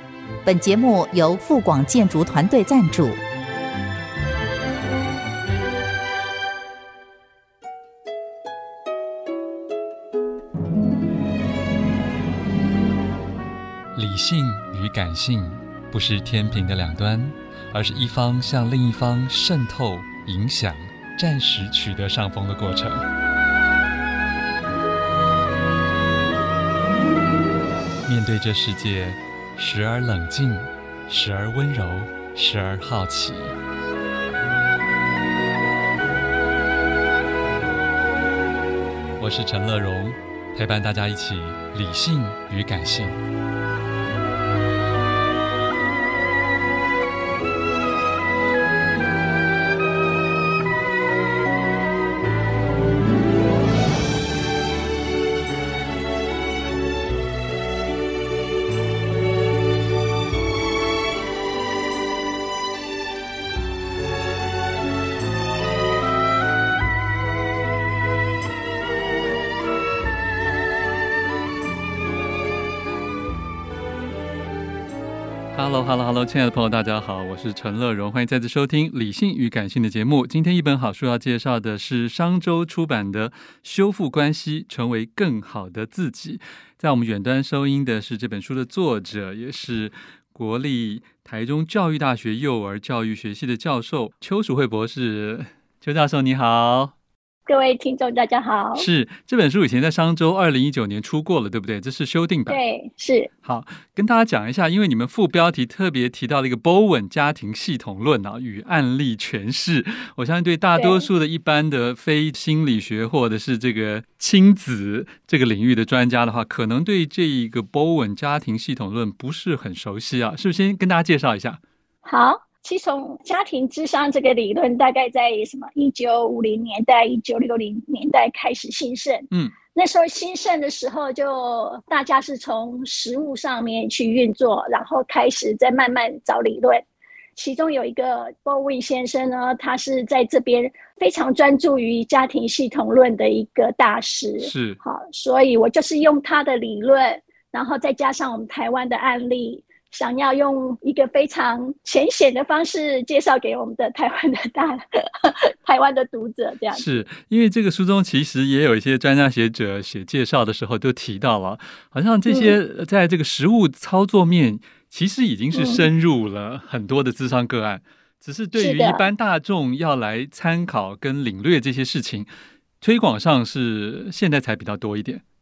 本节目由富广建筑团队赞助。理性与感性不是天平的两端，而是一方向另一方渗透、影响，暂时取得上风的过程。对这世界，时而冷静，时而温柔，时而好奇。我是陈乐融，陪伴大家一起理性与感性。Hello，Hello，Hello，hello, hello, 亲爱的朋友，大家好，我是陈乐融，欢迎再次收听《理性与感性》的节目。今天一本好书要介绍的是商周出版的《修复关系，成为更好的自己》。在我们远端收音的是这本书的作者，也是国立台中教育大学幼儿教育学系的教授邱淑慧博士。邱教授，你好。各位听众，大家好。是这本书以前在商周二零一九年出过了，对不对？这是修订版。对，是。好，跟大家讲一下，因为你们副标题特别提到了一个 Bowen 家庭系统论啊与案例诠释，我相信对大多数的一般的非心理学或者是这个亲子这个领域的专家的话，可能对这一个 Bowen 家庭系统论不是很熟悉啊，是不是？先跟大家介绍一下。好。其实从家庭智商这个理论，大概在什么一九五零年代、一九六零年代开始兴盛。嗯，那时候兴盛的时候，就大家是从实务上面去运作，然后开始再慢慢找理论。其中有一个 Bowen 先生呢，他是在这边非常专注于家庭系统论的一个大师。是，好，所以我就是用他的理论，然后再加上我们台湾的案例。想要用一个非常浅显的方式介绍给我们的台湾的大 台湾的读者，这样。是因为这个书中其实也有一些专家学者写介绍的时候都提到了，好像这些在这个实物操作面其实已经是深入了很多的智商个案，只是对于一般大众要来参考跟领略这些事情，推广上是现在才比较多一点。